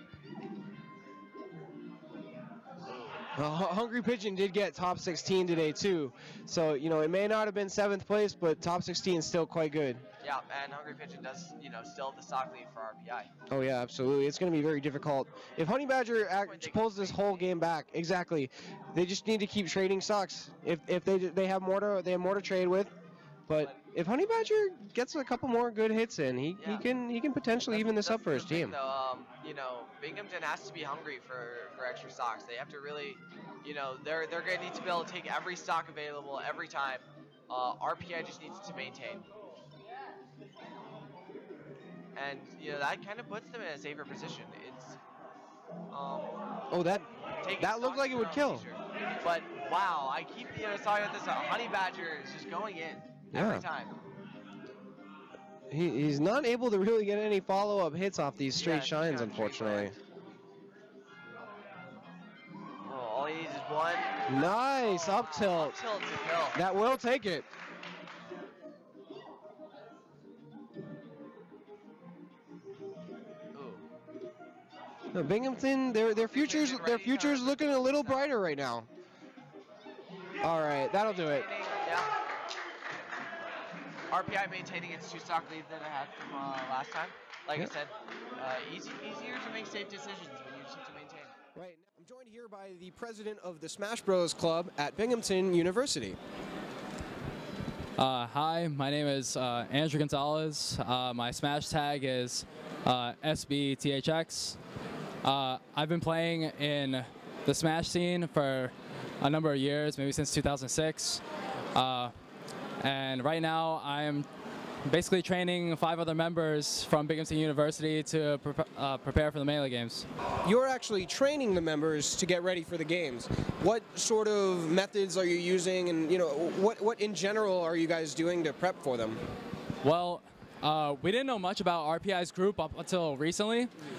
Uh, Hungry Pigeon did get top 16 today too, so you know it may not have been seventh place, but top 16 is still quite good. Yeah, and Hungry Pigeon does you know still have the stock lead for RPI. Oh yeah, absolutely. It's going to be very difficult. If Honey Badger act, pulls this whole game back, exactly, they just need to keep trading stocks. If if they they have more to they have more to trade with, but if Honey Badger gets a couple more good hits in, he, he can he can potentially even this up for his team. Though, um, you know, Binghamton has to be hungry for, for extra stocks. They have to really, you know, they're they're gonna need to be able to take every stock available every time. Uh, RPI just needs to maintain. And you know that kind of puts them in a safer position. It's um, Oh, that that looked like it would kill. feature. But wow, I keep you know talking about this. Uh, Honey Badger is just going in Yeah. every time. He, he's not able to really get any follow up hits off these straight Yeah, shines, straight unfortunately. Oh, all he needs is one. Nice up tilt. Up tilt. That will take it. No, Binghamton, their their futures their futures looking a little brighter right now. All right, that'll do it. Yeah. RPI maintaining its two stock lead that I had from uh, last time. Like Yep. I said, uh, easy, easier to make safe decisions when you just have to maintain. Right. I'm joined here by the president of the Smash Bros Club at Binghamton University. Uh, hi, my name is uh, Andrew Gonzalez. Uh, my Smash tag is uh, SBTHX. Uh, I've been playing in the Smash scene for a number of years, maybe since 2006. And right now, I'm basically training five other members from Binghamton University to pre- uh, prepare for the Melee Games. You're actually training the members to get ready for the games. What sort of methods are you using, and you know, what what in general are you guys doing to prep for them? Well, uh, we didn't know much about RPI's group up until recently,